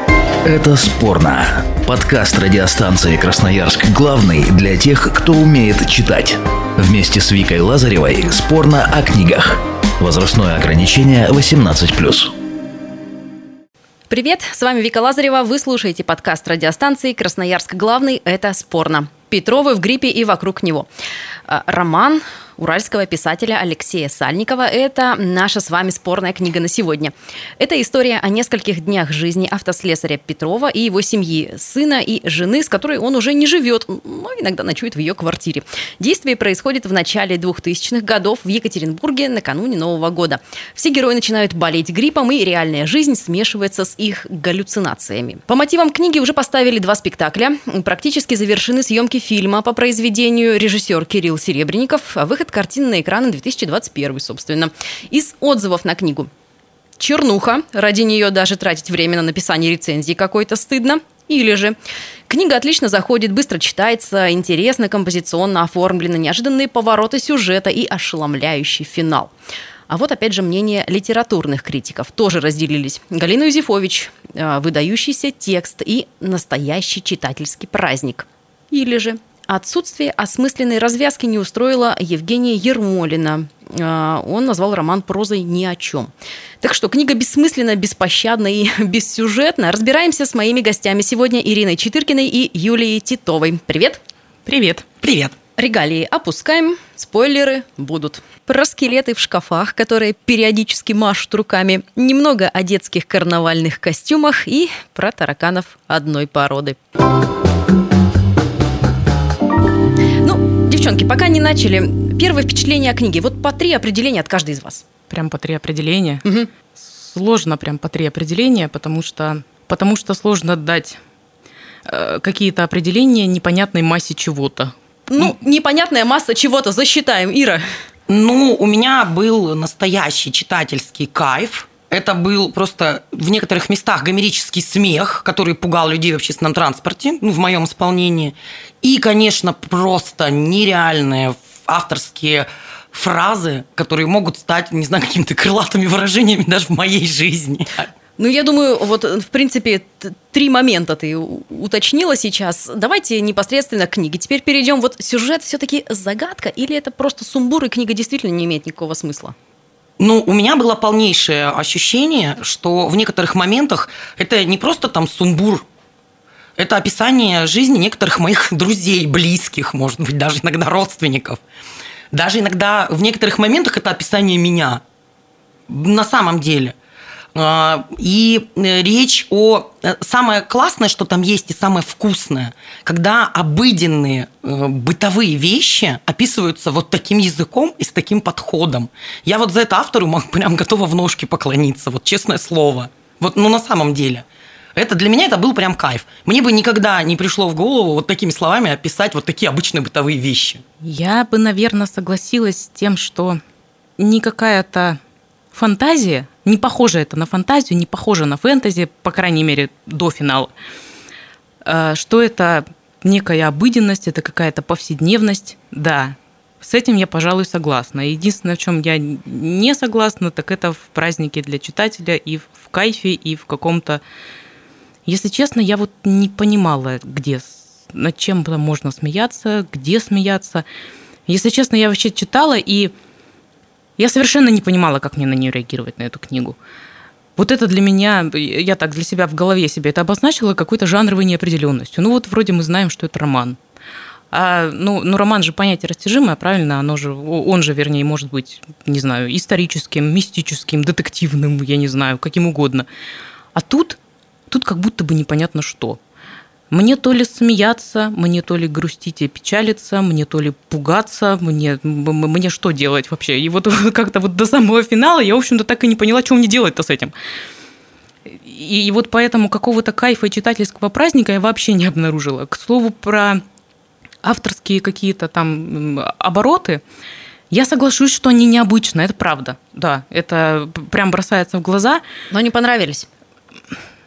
Это спорно. Подкаст радиостанции Красноярск главный для тех, кто умеет читать. Вместе с Викой Лазаревой спорно о книгах. Возрастное ограничение 18+. Привет, с вами Вика Лазарева. Вы слушаете подкаст радиостанции «Красноярск главный». Это «Спорно». Петровы в гриппе и вокруг него. А, Роман уральского писателя Алексея Сальникова – это наша с вами спорная книга на сегодня. Это история о нескольких днях жизни автослесаря Петрова и его семьи, сына и жены, с которой он уже не живет, но иногда ночует в ее квартире. Действие происходит в начале 2000-х годов в Екатеринбурге накануне Нового года. Все герои начинают болеть гриппом, и реальная жизнь смешивается с их галлюцинациями. По мотивам книги уже поставили два спектакля. Практически завершены съемки фильма по произведению режиссер Кирилл Серебренников, выход картины на экраны 2021, собственно. Из отзывов на книгу. Чернуха. Ради нее даже тратить время на написание рецензии какой-то стыдно. Или же книга отлично заходит, быстро читается, интересно, композиционно оформлена, неожиданные повороты сюжета и ошеломляющий финал. А вот опять же мнение литературных критиков тоже разделились. Галина Юзефович, э, выдающийся текст и настоящий читательский праздник. Или же отсутствие осмысленной развязки не устроило Евгения Ермолина. Э, Он назвал роман прозой ни о чем. Так что книга бессмысленна, беспощадна и бессюжетна. Разбираемся с моими гостями сегодня Ириной Читыркиной и Юлией Титовой. Привет! Привет. Привет. Регалии опускаем, спойлеры будут. Про скелеты в шкафах, которые периодически машут руками, немного о детских карнавальных костюмах и про тараканов одной породы. Ну, девчонки, пока не начали, первое впечатление о книге. Вот по три определения от каждой из вас. Прям по три определения. Мгм. Сложно прям по три определения, потому что, потому что сложно дать э, какие-то определения непонятной массе чего-то. Ну, непонятная масса чего-то засчитаем. Ира, Ну, у меня был настоящий читательский кайф. Это был просто в некоторых местах гомерический смех, который пугал людей в общественном транспорте, ну, в моем исполнении. И, конечно, просто нереальные авторские фразы, которые могут стать, не знаю, какими-то крылатыми выражениями даже в моей жизни. Ну, я думаю, вот, в принципе, три момента ты уточнила сейчас. Давайте непосредственно к книге. Теперь перейдем. Вот сюжет все-таки загадка или это просто сумбур, и книга действительно не имеет никакого смысла? Ну, у меня было полнейшее ощущение, что в некоторых моментах это не просто там сумбур, это описание жизни некоторых моих друзей, близких, может быть, даже иногда родственников. Даже иногда в некоторых моментах это описание меня. На самом деле. А, И э, речь о... э, Самое классное, что там есть, и самое вкусное, когда обыденные э, бытовые вещи описываются вот таким языком и с таким подходом. Я вот за это автору прям готова в ножки поклониться, вот честное слово. Вот, ну, на самом деле. Это для меня это был прям кайф. Мне бы никогда не пришло в голову вот такими словами описать вот такие обычные бытовые вещи. Я бы, наверное, согласилась с тем, что не какая-то фантазия, не похоже это на фантазию, не похоже на фэнтези, по крайней мере, до финала, Э, что это некая обыденность, это какая-то повседневность, да, с этим я, пожалуй, согласна. Единственное, в чем я не согласна, так это в празднике для читателя и в кайфе, и в каком-то... Если честно, я вот не понимала, где, над чем можно смеяться, где смеяться. Если честно, я вообще читала, и я совершенно не понимала, как мне на нее реагировать, на эту книгу. Вот это для меня, я так для себя в голове себе это обозначила какой-то жанровой неопределенностью. Ну вот вроде мы знаем, что это роман. А, ну, ну, роман же понятие растяжимое, правильно? Оно же, он же, вернее, может быть, не знаю, историческим, мистическим, детективным, я не знаю, каким угодно. А тут, тут как будто бы непонятно что. Мне то ли смеяться, мне то ли грустить и печалиться, мне то ли пугаться, мне, мне что делать вообще? И вот как-то вот до самого финала я, в общем-то, так и не поняла, что мне делать-то с этим. И, и вот поэтому какого-то кайфа и читательского праздника я вообще не обнаружила. К слову, про авторские какие-то там обороты, я соглашусь, что они необычные, это правда. Да, это прям бросается в глаза. Но не понравились.